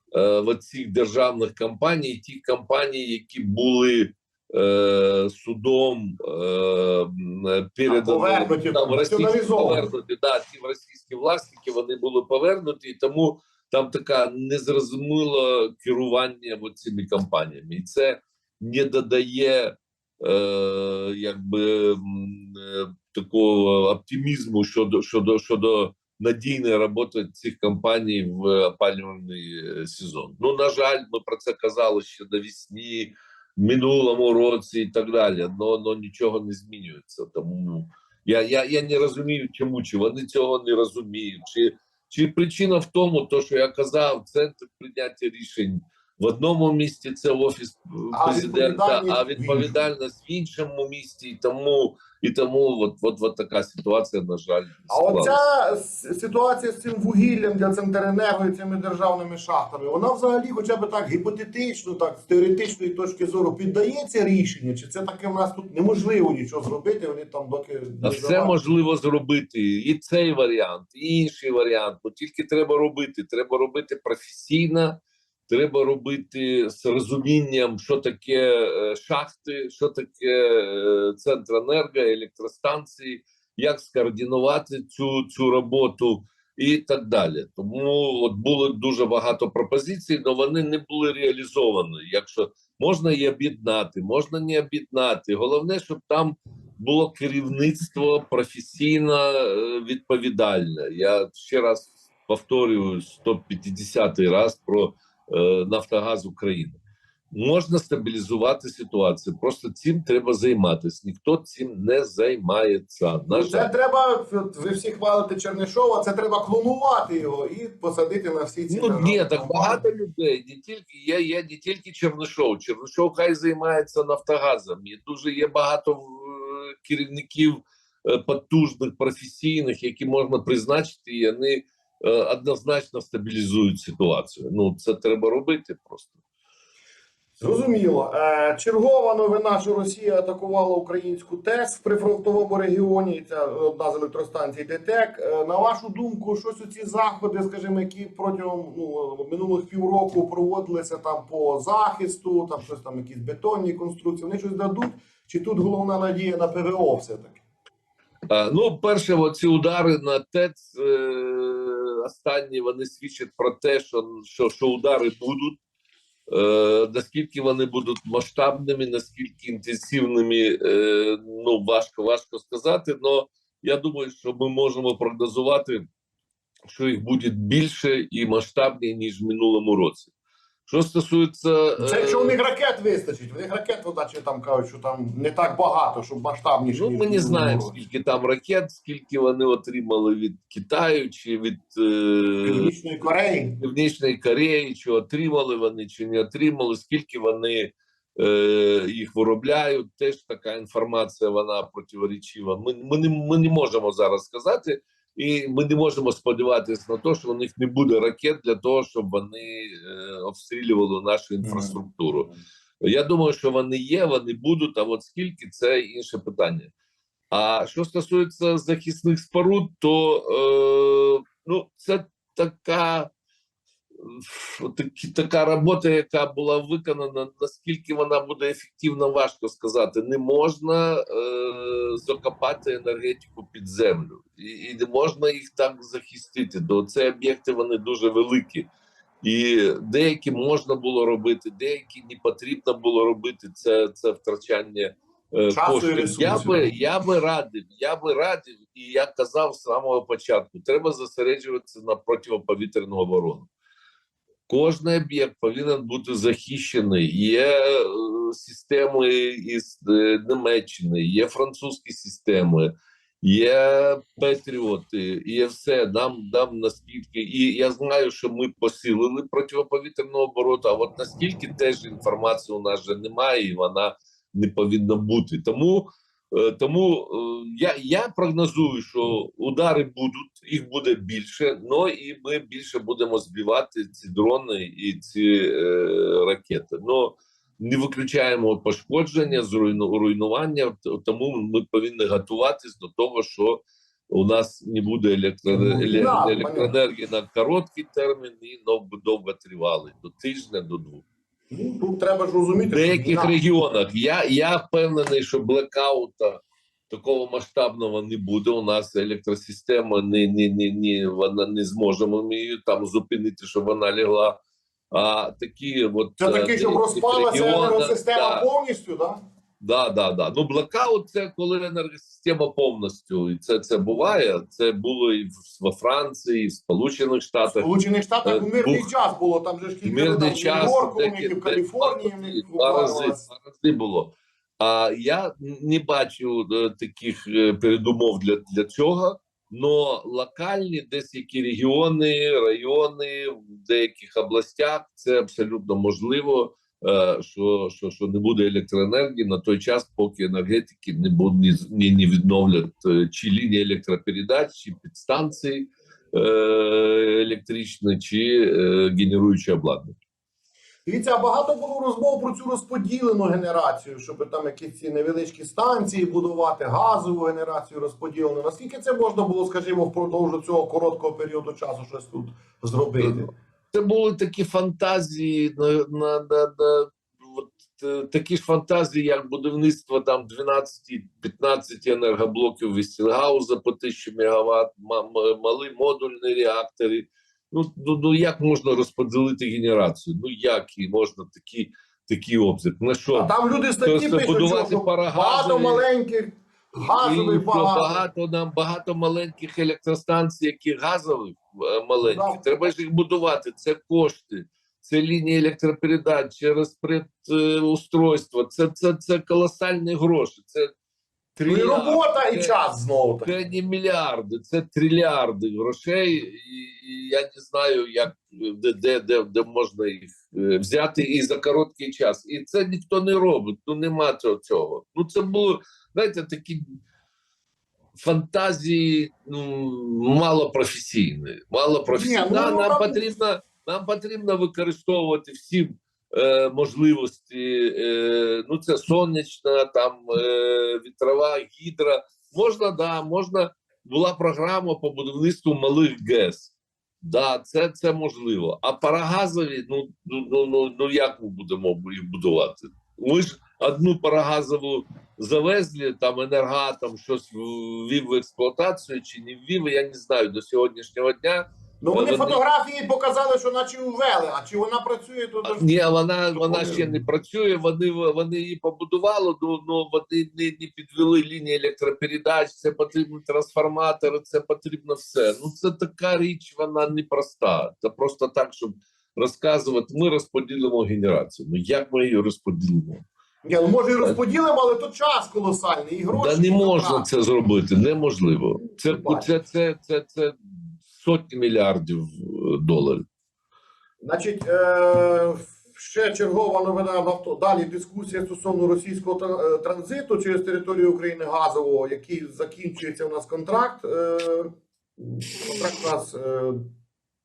е, в цих державних компаній, ті компанії, які були судом е, повернуті, там, російські повернуті, да, ті російські власники, вони були повернуті, і тому там така незрозуміле керування цими компаніями. І це не додає е, якби е, такого оптимізму щодо щодо щодо надійної роботи цих компаній в опалювальний е, сезон. Ну на жаль, ми про це казали ще навесні, минулому році і так далі. Но, нічого не змінюється. Тому я, я, я не розумію, чому чи вони цього не розуміють, чи, чи причина в тому, то що я казав, центр прийняття рішень. В одному місті це офіс е, президента, а відповідальність в відповідальність в іншому місті, і тому і тому от, от, от така ситуація, на жаль, А склалася. оця ситуація з цим вугіллям для Центренерго і цими державними шахтами, вона взагалі, хоча б так гіпотетично, так з теоретичної точки зору, піддається рішенню, чи це таке в нас тут неможливо нічого зробити? Вони там доки А все можливо зробити, і цей варіант, і інший варіант. Ну тільки треба робити. Треба робити професійно, треба робити з розумінням, що таке е, шахти, що таке е, центренерго, електростанції, як скоординувати цю, цю роботу і так далі. Тому от було дуже багато пропозицій, але вони не були реалізовані. Якщо можна її об'єднати, можна не об'єднати. Головне, щоб там було керівництво професійно е, відповідальне. Я ще раз повторюю 150 раз про Нафтогаз України. Можна стабілізувати ситуацію. Просто цим треба займатися. Ніхто цим не займається. На Ну, це треба, ви всі хвалите Чернишова, це треба клонувати його і посадити на всі ці ну ні, так багато людей. Не тільки я, я не тільки Чернишов. Чернишов хай займається Нафтогазом. І дуже є багато е, керівників е, потужних, професійних, які можна призначити, і вони е, однозначно стабілізують ситуацію. Ну це треба робити просто. Зрозуміло. Е, чергова новина, що Росія атакувала українську ТЕС в прифронтовому регіоні. Це одна з електростанцій ДТЕК. Е, на вашу думку, щось у ці заходи, скажімо, які протягом ну, минулих півроку проводилися там по захисту, там щось там, якісь бетонні конструкції, вони щось дадуть? Чи тут головна надія на ПВО все-таки? Е, Ну, перше, оці удари на ТЕЦ е, останні вони свідчать про те, що, що, що удари будуть. Е, наскільки вони будуть масштабними, наскільки інтенсивними, е, ну важко важко сказати. але я думаю, що ми можемо прогнозувати, що їх буде більше і масштабніше, ніж в минулому році. Що стосується Це е, якщо у них ракет вистачить, у них ракет, наче там кажуть, що там не так багато, щоб масштабніше. Ну, ми не знаємо, скільки там ракет, скільки вони отримали від Китаю чи від е, Північної Кореї. Північної Кореї, чи отримали вони, чи не отримали, скільки вони е, їх виробляють. Теж така інформація вона противоречива. Ми, ми, не, ми не можемо зараз сказати. І ми не можемо сподіватися на те, що у них не буде ракет для того, щоб вони е, обстрілювали нашу інфраструктуру. Я думаю, що вони є, вони будуть. А от скільки це інше питання. А що стосується захисних споруд, то е, ну це така, такі, така робота, яка була виконана. Наскільки вона буде ефективна, важко сказати. Не можна е, закопати енергетику під землю, і, і не можна їх так захистити. До ці об'єкти вони дуже великі. І деякі можна було робити, деякі не потрібно було робити. Це, це втрачання е, коштів. Я би, я би радив, я би радив, і я казав з самого початку: треба зосереджуватися на протиповітряну оборону. Кожен об'єкт повинен бути захищений. Є е, системи із е, Німеччини, є французькі системи, є Петріоти, є все. Нам, нам наскільки. І я знаю, що ми посилили протиповітряну оборону, а от наскільки теж інформації у нас вже немає, і вона не повинна бути. Тому. Е, Тому е, я, я прогнозую, що удари будуть, їх буде більше, но і ми більше будемо збивати ці дрони і ці е, ракети. Но не виключаємо пошкодження, руйнування, тому ми повинні готуватись до того, що у нас не буде електро, Ну, електроенергії на короткий термін і дов- довготривалий, до тижня, до двох. Ну, тут треба ж розуміти, В деяких регіонах я, я впевнений, що блекаута такого масштабного не буде. У нас електросистема не, не, не, не вона не зможемо ми її там зупинити, щоб вона лягла. А такі от Це е, щоб розпалася електросистема енергосистема повністю, так? Да, да, да. да. Ну, блокаут це коли енергосистема повністю. І це, це буває. Це було і в, во Франції, і в Сполучених В Штатах. Сполучених Штатах Е, у мирний бух- час було, там же ж кілька Мирний час Нью-Йорку, у них і в Каліфорнії в них два рази, два рази було. А я не бачу е, таких е, передумов для, для цього. Но локальні десь які регіони, райони в деяких областях це абсолютно можливо, що, що, що не буде електроенергії на той час, поки енергетики не будуть не, не відновлять е, чи лінії електропередач, чи підстанції е, електричні, чи е, генеруючі обладнання. Дивіться, а багато було розмов про цю розподілену генерацію, щоб там якісь ці невеличкі станції будувати, газову генерацію розподілену. Наскільки це можна було, скажімо, впродовж цього короткого періоду часу щось тут зробити? Це були такі фантазії на, на, на, на от, е, такі ж фантазії, як будівництво там 12-15 енергоблоків Вестінгауза по 1000 МВт, малі модульні реактори. Ну, ну, ну як можна розподілити генерацію? Ну як і можна такі, такі обсяг? На що? А там люди статті пишуть, будувати багато маленьких газових багато. багато нам багато маленьких електростанцій, які газових е, маленьких. Да. Треба ж їх будувати. Це кошти, це лінії електропередач, через устройство. Це, це, це колосальні гроші. Це Ну, і робота, і час знову. Це не мільярди, це трильярди грошей, і, і я не знаю, як де, де, де, де можна їх е, взяти і за короткий час. І це ніхто не робить. Ну нема цього. цього. Ну це було, знаєте, такі фантазії ну, малопрофесійні. Малопрофесійні. Ні, ну, Да, ну, нам потрібно, нам потрібно використовувати всі е, можливості. Е, ну це сонячна, там е, вітрова, гідра. Можна, да, можна. Була програма по будівництву малих ГЕС. Да, це, це можливо. А парагазові, ну, ну, ну, ну, ну як ми будемо їх будувати? Ми ж одну парагазову завезли, там енергатом щось ввів в експлуатацію чи не ввів, я не знаю до сьогоднішнього дня. Ну вони Вони- фотографії показали, що наче ввели, а чи вона працює, то А, Ні, вона, вона ще не працює. Вони вони її побудували, ну, ну вони не, не підвели лінії електропередач. Це потрібні трансформатори, це потрібно все. Ну це така річ, вона непроста. Це просто так, щоб розказувати. Ми розподілимо генерацію. Ну як ми її розподілимо? Ні, ну може і розподілимо, але то час колосальний і гроші. Та не можна це зробити. Неможливо. Це це, це, це, це сотні мільярдів е, доларів. Значить, е, ще чергова новина в авто. Далі дискусія стосовно російського е, транзиту через територію України газового, який закінчується у нас контракт. Е, контракт у нас е,